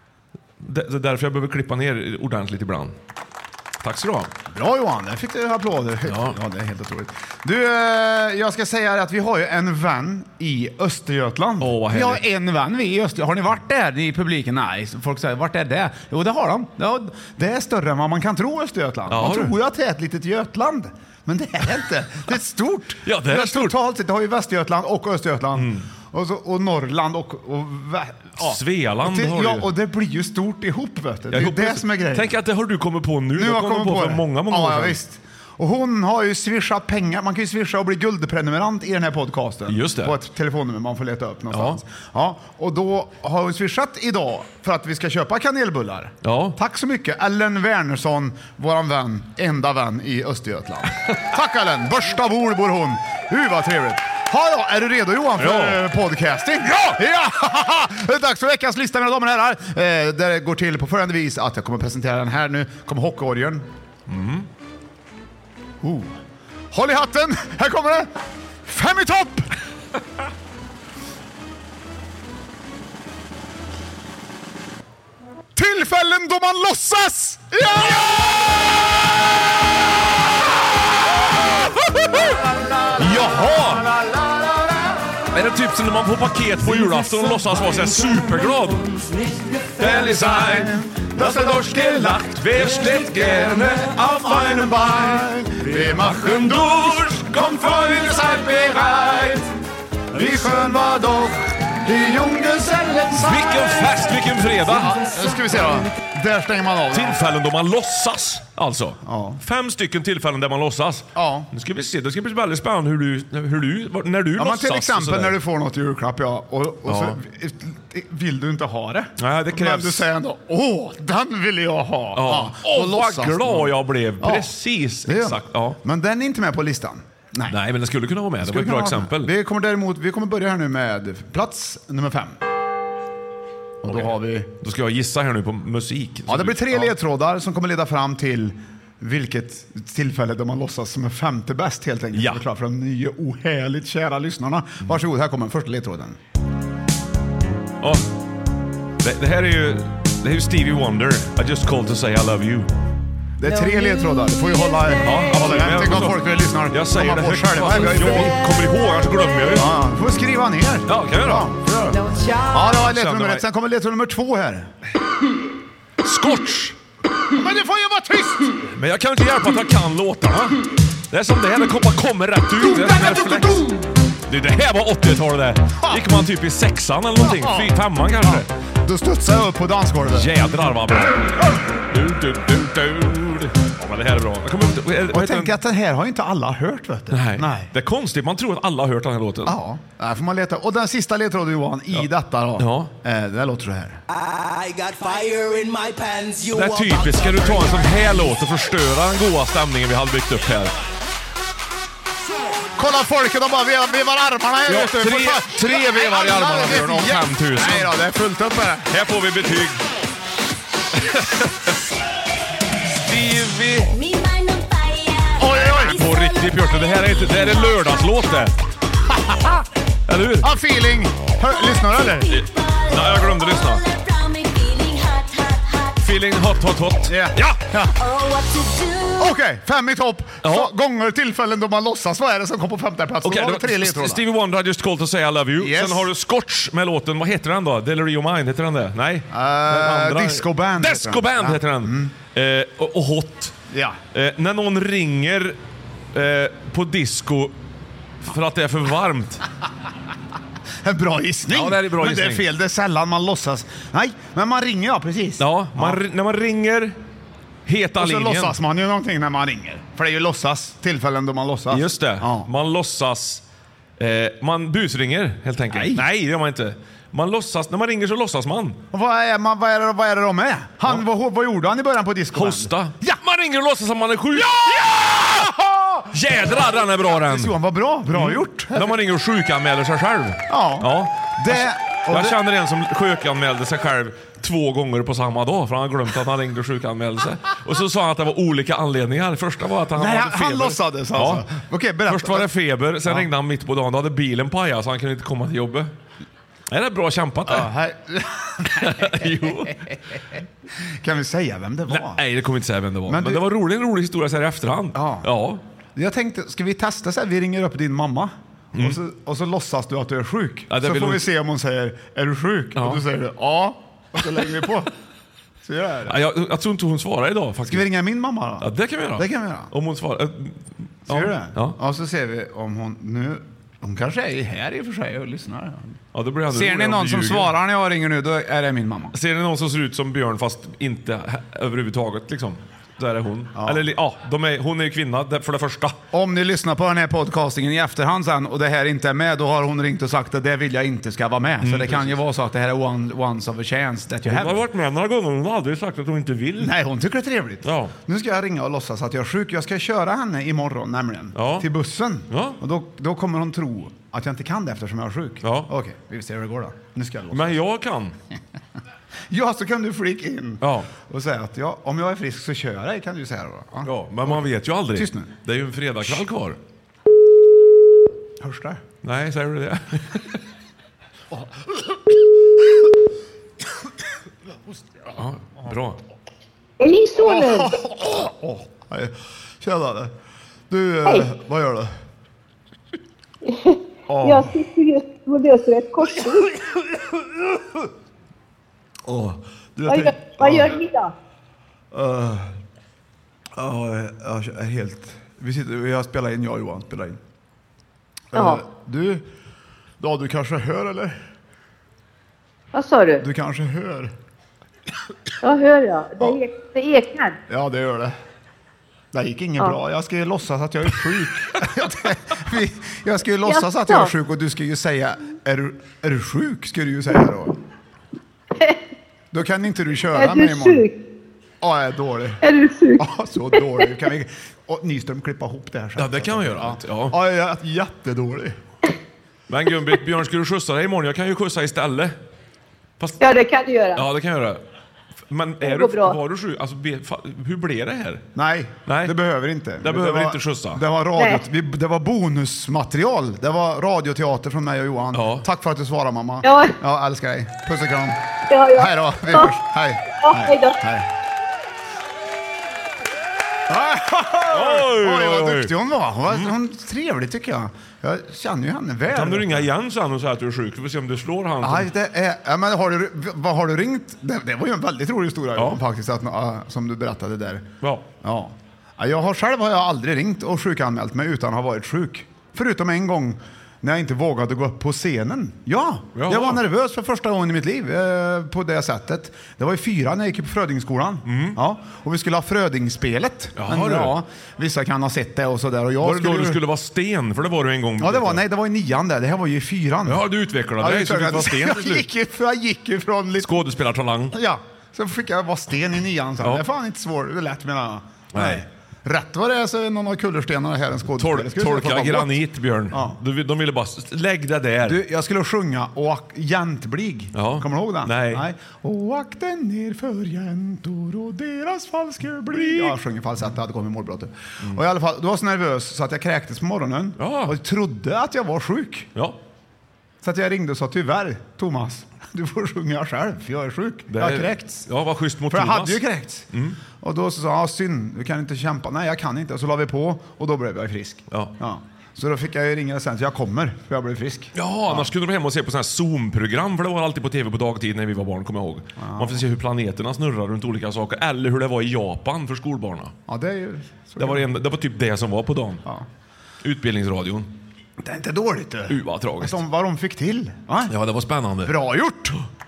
Det det är därför jag behöver klippa ner ordentligt ibland. Tack så du ha. Bra Johan, där fick du applåder. Ja. Ja. det är helt otroligt. Du, eh, jag ska säga att vi har ju en vän i Östergötland. Åh, vad vi har härligt. en vän vi i Östergötland. Har ni varit där i publiken? Nej, folk säger vart är det? Jo, det har de. Ja, det är större än vad man kan tro Östergötland. Ja, man du. tror ju att det är ett litet Götland. Men det är det inte. Det är stort. Ja, det är Men stort. Mm. Totalt sett, det har ju Västergötland och Östergötland. Och, så, och Norrland och... och vä- ja. Svealand och det, har du ja, ju. och det blir ju stort ihop vet du. Jag Det är ju hoppas- det som är grejen. Tänk att det har du kommit på nu. Nu jag har kom jag kommit på för det. många, många år ja, ja, sedan. visst. Och hon har ju swishat pengar. Man kan ju swisha och bli guldprenumerant i den här podcasten. Just det. På ett telefonnummer man får leta upp någonstans. Ja. och då har hon swishat idag för att vi ska köpa kanelbullar. Ja. Tack så mycket Ellen Wernersson, våran vän, enda vän i Östergötland. Tack Ellen! Börstavol bor hon. Hur vad trevligt. Ha, ja, är du redo Johan för Ja. eh, podcasting? Ja! ja! Det är dags för veckans lista mina damer och herrar. Eh, där det går till på följande vis att jag kommer presentera den här nu. Kommer hockeyorgeln. Oh. Håll i hatten! Här kommer det! Fem i topp! Tillfällen då man låtsas! Ja! Jaha! Är det typ som när man får paket på julafton och låtsas vara så här superglad? Fällig sein, das hat euch gelacht, wer steht gerne auf einem Bein? Vi Machen durch, komm Freunde, seid bereit! Wie schön war doch die Junggesellenzeit. Vilken fest, vilken fredag! Nu ska vi se då. Där stänger man av. den. Tillfällen då man låtsas, alltså. Ja. Fem stycken tillfällen där man låtsas. Ja. Nu ska vi se, det ska bli väldigt spännande hur du, hur du, när du Ja, men låtsas. till och exempel sådär. när du får något i julklapp, ja. Och, och Ja. Så, vill du inte ha det? Nej, det krävs. Men du säger ändå, åh, den vill jag ha. Ja. då Åh, låtsas vad glad man. jag blev! Ja. Precis, Det gör man. exakt. Ja. Men den är inte med på listan. Nej. Nej, men den skulle kunna vara med. Det var ett bra Skulle kunna vara exempel. med. Vi kommer däremot, vi kommer börja här nu med plats nummer fem. Och då har vi... Då ska jag gissa här nu på musik. Ja, det blir tre ledtrådar som kommer leda fram till vilket tillfälle då man låtsas som är femte bäst helt enkelt. Ja. Mm. Förklara för de nya ohärligt kära lyssnarna. Varsågod, här kommer den första ledtråden. Ja. Det, det här är ju... Det här är ju Stevie Wonder. I just called to say I love you. Det är tre ledtrådar. Du får ju hålla... Ja, hålla absolut. med. Jag Tänk om förstår. folk vill lyssna. Jag säger det Komma på högt. själva. fast Ja, Jag kommer ihåg, annars glömmer jag ju. Ja, du får skriva ner. Ja, kan jag göra. får göra. Ja, det var ledtråd nummer ett. Sen kommer ledtråd nummer två här. Scotch! Men du får ju vara tyst! Men jag kan inte hjälpa att jag kan låtarna. Det är som det här, det kommer, kommer rätt ut. Det, är som en reflex. Du, det här var 80-talet det. gick man typ i sexan eller någonting. Fy, femman kanske. Då studsar jag upp på dansgolvet. Jädrar vad bra. Du, du, du, du. Ja, men det här är bra. Jag kommer inte... vad heter Och den? tänk att den här har ju inte alla hört vet du. Nej. Det är konstigt, man tror att alla har hört den här låten. Ja, där får man leta. Och den sista ledtråden Johan, i detta då. Ja. Eh, det där låter så här. I got fire in my pants. You Det är are typiskt, ska du ta en sån här låt och förstöra den goda stämningen vi hade byggt upp här. Kolla folket, de bara vevar, vevar armarna här Ja, vet du. Vi får tre- ta- tre vevar i Nej, armarna, det är gör de om jätte- 5000. Nej då, det är fullt upp här. Här får vi betyg. Stevie. Oj, oj, oj! På riktigt Björte, det här är inte... Det här är lördagslåt det. Eller hur? Ah, feeling! Hör, lyssnar du eller? Nej, jag glömde lyssna. Feeling hot, hot, hot. Ja. Ja! Ja. Oh, what to do? Okej, fem i topp. Ja. Så, gånger tillfällen då man låtsas. Vad är det som kom på femte plats? Okej, då det var det tre var- ledtrådar. Stevie Wonder hade just called to say I love you. Yes. Sen har du Scotch med låten, vad heter den då? Delirio Mine, heter den det? Nej? Uh, Disco Band Eh, heter Disco den. Band Ja. Mm. heter den. Eh, och, och Hot. Ja. Eh, när någon ringer eh, på disco för att det är för varmt. En bra gissning. Ja, det är en bra men det är gissning. fel. Det är sällan man låtsas. Nej, men man ringer ja, precis. Ja, man, ri- när man ringer heta Och så linjen. låtsas man ju någonting när man ringer. För det är ju låtsas. Tillfällen då man låtsas. Just det. Ja. Man låtsas... Eh, man busringer helt enkelt. Nej. Nej, det gör man inte. Man låtsas, när man ringer så låtsas man. Och Vad, är man, vad, är det, vad är det de är? Han, vad, vad gjorde han i början på disco? Hosta. Ja! Man ringer och låtsas att man är sjuk. Ja! Jädrar, den är bra den. Så han var bra. Bra Mm. gjort. När man ringer och sjukanmäler sig själv. Ja. ja. Det, och Jag det, känner en som sjukanmälde sig själv två gånger på samma dag för han hade glömt att han ringde och sjukanmälde sig. Och så sa han att det var olika anledningar. Första var att han Nej, hade han- feber. han låtsades alltså. Okej, berätta. Först var det feber, sen ringde han mitt på dagen. Då hade bilen pajat så han kunde inte komma till jobbet. Är det bra kämpat Ja, det? här, jo. kan vi säga vem det var? Nej, det kommer inte säga vem det var. Men Men, du- det var rolig, en rolig historia så här i efterhand. Ja. ja. Jag tänkte, ska vi testa så här? Vi ringer upp din mamma. Och, så, och så låtsas du att du är sjuk. Mm. Ja, det så vill får hon- vi se om hon säger, är du sjuk? Ja. Och då säger du, ja. Och så lägger vi på. Så gör jag det. Ja, Jag, jag tror inte hon svarar idag faktiskt. Ska vi ringa min mamma då? Ja, det kan vi göra. Det kan vi göra. Om hon svarar. eh, Ska ja. vi göra det? Ja. Ja, så ser vi om hon nu... Hon kanske är här i och för sig och lyssnar. ja, då blir det ännu Ser roligare ni om någon du som ljuger. svarar när jag ringer nu, då är det min mamma. Ser ni någon som ser ut som Björn fast inte hä- överhuvudtaget liksom? Där är hon. Eller li- ja, de är, hon är ju kvinna det- för det första. Om ni lyssnar på den här podcastingen i efterhand sen och det här inte är med, då har hon ringt och sagt att det vill jag inte ska vara med. så det kan ju vara så att det här är one, once of a chance that you Hon Mm, har have. varit med några gånger hon har aldrig sagt att hon inte vill. Nej, hon tycker det är trevligt. Ja. Nu ska jag ringa och låtsas att jag är sjuk. Jag ska köra henne imorgon nämligen, Ja. till bussen. Ja. Och då, då kommer hon tro att jag inte kan det eftersom jag är sjuk. Ja. Okej, vi ser hur det går då. Nu ska jag låtsas. Men jag kan. Ja, så kan du flika in Ja. och säga att ja, om jag är frisk så kör jag dig, kan du säga då. Ja. Ja, men man vet ju aldrig. Tyst nu. Det är ju en fredagskväll kvar. Hörs det? Nej, säger du det? ja, bra. Nej. Tjena. Du, eh, Hej. vad gör du? Jag sitter just och löser ett korsord. du Vad gör, vad gör ni då? Ja, jag är helt... Vi sitter, jag spelar in, jag och Johan spelar in. Ja. Eh, Du, ja, du kanske hör eller? Vad sa du? Du kanske hör? Vad hör jag? Det, ek, det ekar. Ja, det gör det. Det gick inget Ja. bra. Jag ska ju låtsas att jag är sjuk. Vi- jag ska ju låtsas att jag är Jaså? sjuk och du ska ju säga, är du, är du sjuk? Ska du ju säga då. Då kan inte du köra Är mig du sjuk? Ja, jag är dålig. Är du sjuk? Ja, så dålig. Kan vi... och Nyström klippa ihop det här sen? Ja, det kan vi göra. Ja. Ja, jag är jättedålig. Men Gun-Britt, Björn skulle du skjutsa dig imorgon? Jag kan ju skjutsa istället. Fast, Ja, det kan du göra. ja, det kan jag göra. Men är går du, bra. var du sjuk? Alltså, be, fa, hur blev det här? Nej, Nej. det behöver inte. Det behöver inte skjutsa. Det var, radio, Nej. vi, det var bonusmaterial. Det var radioteater från mig och Johan. Ja. Tack för att du svarade mamma. Ja. Jag älskar dig. Puss och kram. Ja, ja. Hej då, vi Ja. hörs. Hej. Ah, Ja, hej då. Oj, Oj, vad duktig hon var. Hon var hon är trevlig tycker jag. Jag känner ju henne väl. Kan du ringa igen sen och säga att du är sjuk? Vi får se om du slår han. som- Nej, det är, ja, men har, du, vad har du ringt? Det, det var ju en väldigt rolig historia Ja. faktiskt, att, ja, som du berättade där. Ja. Ja. Ja, Jag har själv har jag aldrig ringt och sjukanmält mig utan har varit sjuk. Förutom en gång när jag inte vågade gå upp på scenen. Ja, Jaha. jag var nervös för första gången i mitt liv eh, på det sättet. Det var i fyran när jag gick på Frödingsskolan. Ja, och vi skulle ha Frödingspelet. Jaha, Men, Mm. du. ja, vissa kan ha sett det och sådär. Och jag Var det då ju- du skulle vara sten? För det var du en gång. Ja, det var, nej, det var i nian där. Det här var ju i fyran. Ja, du utvecklade Ja, dig jag så du fick vara sten till jag, slut. gick, ju- jag gick ju från lite... Skådespelartalang. Ja, så fick jag vara sten i nian sen. Ja. Det är fan inte svårt. Det är lätt menar jag. Nej. Rätt vad det är så är någon av kullerstenarna här en skådespelare. Tol, Ska vi se vad tolka fan- granit, Björn. Ja. Du, de ville bara... Lägg det där. Du, jag skulle sjunga Åk Jäntblig. Ja. Kommer du ihåg den? Nej. Och akten ner för jäntor och deras falske blig. Ja, jag sjöng i falsett, det hade kommit målbrott. Och i alla fall, då var jag så nervös så att jag kräktes på morgonen Ja. och trodde att jag var sjuk. Ja. Så Så att jag ringde och sa tyvärr, Thomas, du får sjunga själv, för jag är sjuk. Det jag har är- kräkts. Ja, vad schysst mot För jag Thomas. Mm. hade ju kräkts. Och då så sa han, ah, synd, du kan inte kämpa. Nej, jag kan inte. Och så la vi på och då blev jag frisk. Ja. Så då fick jag ju ringa sen, så jag kommer, för jag blev frisk. Ja, annars kunde de hem och se på sådana här Zoom-program, för det var alltid på tv på dagtid när vi var barn, kommer jag ihåg. Man fick se hur planeterna snurrar runt olika saker, eller hur det var i Japan för skolbarnen. Ja, det är ju... så Det var, kan- en, det var typ det som var på dagen. Ja. Utbildningsradion. Det är inte dåligt du. U, vad tragiskt. Som vad de fick till. Va? Ja, det var spännande. Bra gjort!